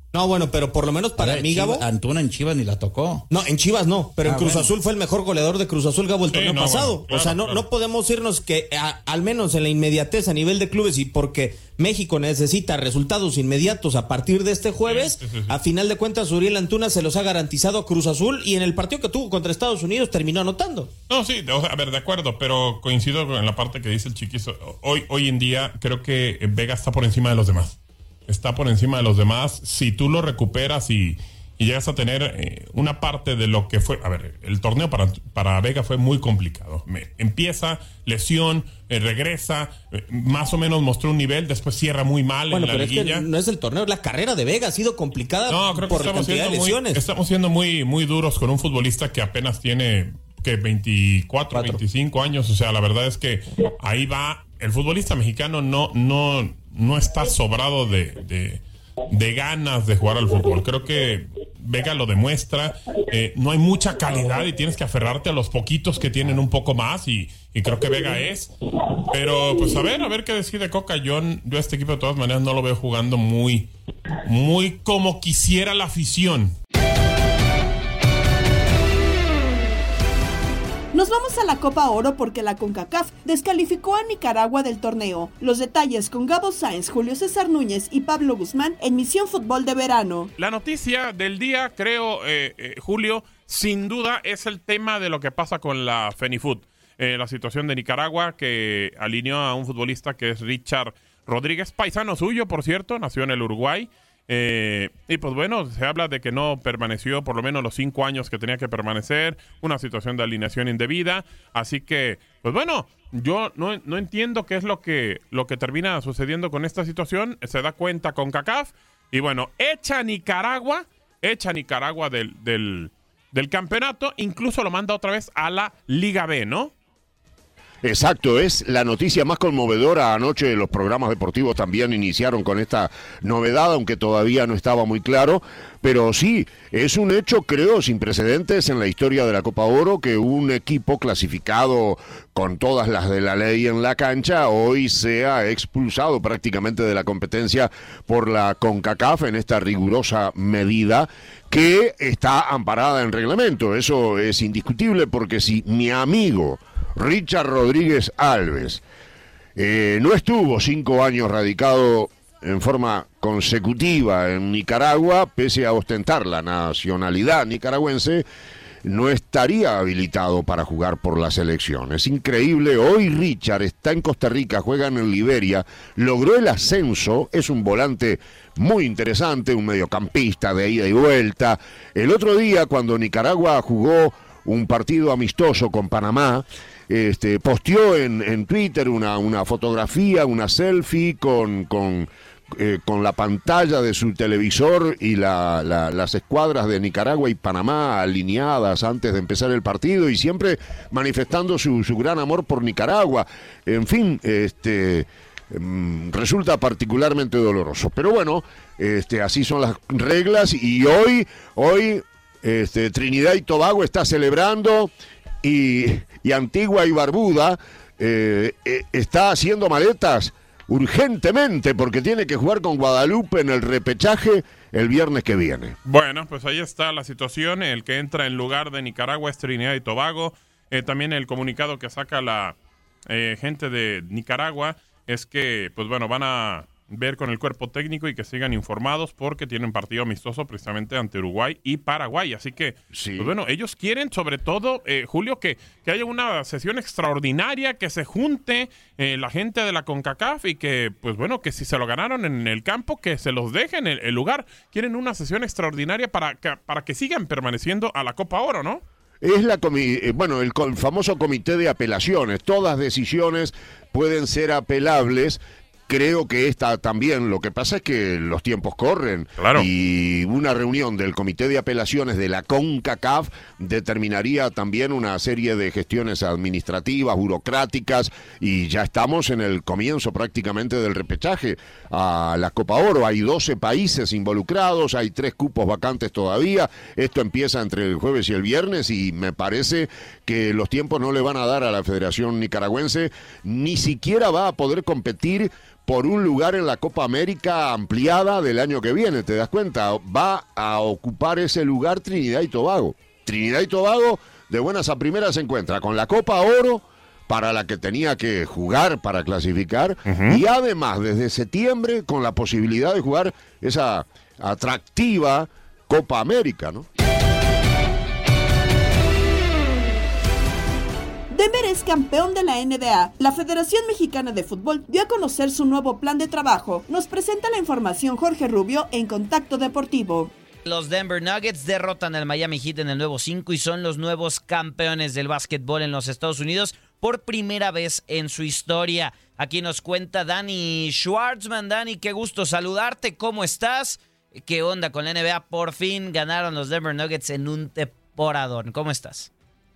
No, bueno, pero por lo menos para ver, mí, Gabo. Chivas- Antuna en Chivas ni la tocó. No, en Chivas no, pero Ah, en Cruz bueno. Azul fue el mejor goleador de Cruz Azul, Gabo, el Sí, torneo no, pasado. bueno, claro, o sea, no, claro. no podemos irnos que, a- al menos en la inmediatez a nivel de clubes y porque México necesita resultados inmediatos a partir de este jueves, Sí, sí, sí, sí. a final de cuentas Uriel Antuna se los ha garantizado a Cruz Azul y en el partido que tuvo contra Estados Unidos terminó anotando. No, sí, a ver, de acuerdo, pero coincido con la parte que dice el chiquizo. Hoy, hoy en día creo que Vega está por encima de los demás. Está por encima de los demás. Si tú lo recuperas y, y llegas a tener eh, una parte de lo que fue, a ver, el torneo para, para Vega fue muy complicado. Me- empieza, lesión, eh, regresa, eh, más o menos mostró un nivel, después cierra muy mal Bueno, en la pero es liguilla. que no es el torneo, la carrera de Vega ha sido complicada No, creo que por la estamos cantidad muy, estamos siendo muy, muy duros con un futbolista que apenas tiene que 24, Cuatro. 25 años. O sea, la verdad es que ahí va. El futbolista mexicano no, no, no está sobrado de, de, ganas de jugar al fútbol. Creo que Vega lo demuestra. Eh, no hay mucha calidad y tienes que aferrarte a los poquitos que tienen un poco más y, y creo que Vega es. Pero pues a ver, a ver qué decide Coca. Yo, yo a este equipo de todas maneras no lo veo jugando muy, muy como quisiera la afición. Nos vamos a la Copa Oro porque la CONCACAF descalificó a Nicaragua del torneo. Los detalles con Gabo Sáenz, Julio César Núñez y Pablo Guzmán en Misión Fútbol de Verano. La noticia del día, creo, eh, eh, Julio, sin duda es el tema de lo que pasa con la FENIFUT. Eh, la situación de Nicaragua que alineó a un futbolista que es Richard Rodríguez, paisano suyo, por cierto, nació en el Uruguay. Eh, y pues bueno, se habla de que no permaneció por lo menos los cinco años que tenía que permanecer, una situación de alineación indebida. Así que, pues bueno, yo no, no entiendo qué es lo que, lo que termina sucediendo con esta situación. Se da cuenta con CACAF y bueno, echa Nicaragua, echa Nicaragua del, del, del campeonato, incluso lo manda otra vez a la Liga B, ¿no? Exacto, es la noticia más conmovedora. Anoche los programas deportivos también iniciaron con esta novedad, aunque todavía no estaba muy claro. Pero sí, es un hecho, creo, sin precedentes en la historia de la Copa Oro que un equipo clasificado con todas las de la ley en la cancha hoy sea expulsado prácticamente de la competencia por la CONCACAF en esta rigurosa medida que está amparada en reglamento. Eso es indiscutible porque si mi amigo Richard Rodríguez Alves. Eh, no estuvo cinco años radicado en forma consecutiva en Nicaragua, pese a ostentar la nacionalidad nicaragüense, no estaría habilitado para jugar por la selección. Es increíble, hoy Richard está en Costa Rica, juega en Liberia, logró el ascenso, es un volante muy interesante, un mediocampista de ida y vuelta. El otro día, cuando Nicaragua jugó un partido amistoso con Panamá, este, posteó en, en Twitter una, una, fotografía, una selfie con, con, eh, con la pantalla de su televisor y la, la, las escuadras de Nicaragua y Panamá alineadas antes de empezar el partido y siempre manifestando su, su gran amor por Nicaragua. En fin, este mm, resulta particularmente doloroso. Pero bueno, este, así son las reglas y hoy, hoy este, Trinidad y Tobago está celebrando y, y Antigua y Barbuda eh, eh, está haciendo maletas urgentemente porque tiene que jugar con Guadalupe en el repechaje el viernes que viene. Bueno, pues ahí está la situación. El que entra en lugar de Nicaragua es Trinidad y Tobago. Eh, también el comunicado que saca la eh, gente de Nicaragua es que, pues bueno, van a ver con el cuerpo técnico y que sigan informados porque tienen partido amistoso precisamente ante Uruguay y Paraguay. Así que, pues bueno, ellos quieren sobre todo, eh, Julio, que, que, haya una sesión extraordinaria, que se junte eh, la gente de la CONCACAF y que, pues bueno, que si se lo ganaron en el campo, que se los dejen el, el lugar. Quieren una sesión extraordinaria para que, para que sigan permaneciendo a la Copa Oro, ¿no? es la eh, bueno el, famoso comité de apelaciones. Todas decisiones pueden ser apelables creo que esta también, lo que pasa es que los tiempos corren claro. y una reunión del Comité de Apelaciones de la CONCACAF determinaría también una serie de gestiones administrativas, burocráticas y ya estamos en el comienzo prácticamente del repechaje a la Copa Oro. Hay 12 países involucrados, hay tres cupos vacantes todavía, esto empieza entre el jueves y el viernes y me parece que los tiempos no le van a dar a la Federación Nicaragüense, ni siquiera va a poder competir por un lugar en la Copa América ampliada del año que viene, ¿te das cuenta? Va a ocupar ese lugar Trinidad y Tobago. Trinidad y Tobago, de buenas a primeras, se encuentra con la Copa Oro, para la que tenía que jugar para clasificar, uh -huh. y además desde septiembre con la posibilidad de jugar esa atractiva Copa América, ¿no? Denver es campeón de la NBA. La Federación Mexicana de Fútbol dio a conocer su nuevo plan de trabajo. Nos presenta la información Jorge Rubio en Contacto Deportivo. Los Denver Nuggets derrotan al Miami Heat en el nuevo 5 y son los nuevos campeones del básquetbol en los Estados Unidos por primera vez en su historia. Aquí nos cuenta Dani Schwartzman. Dani, qué gusto saludarte. ¿Cómo estás? ¿Qué onda con la NBA? Por fin ganaron los Denver Nuggets en un temporadón. ¿Cómo estás?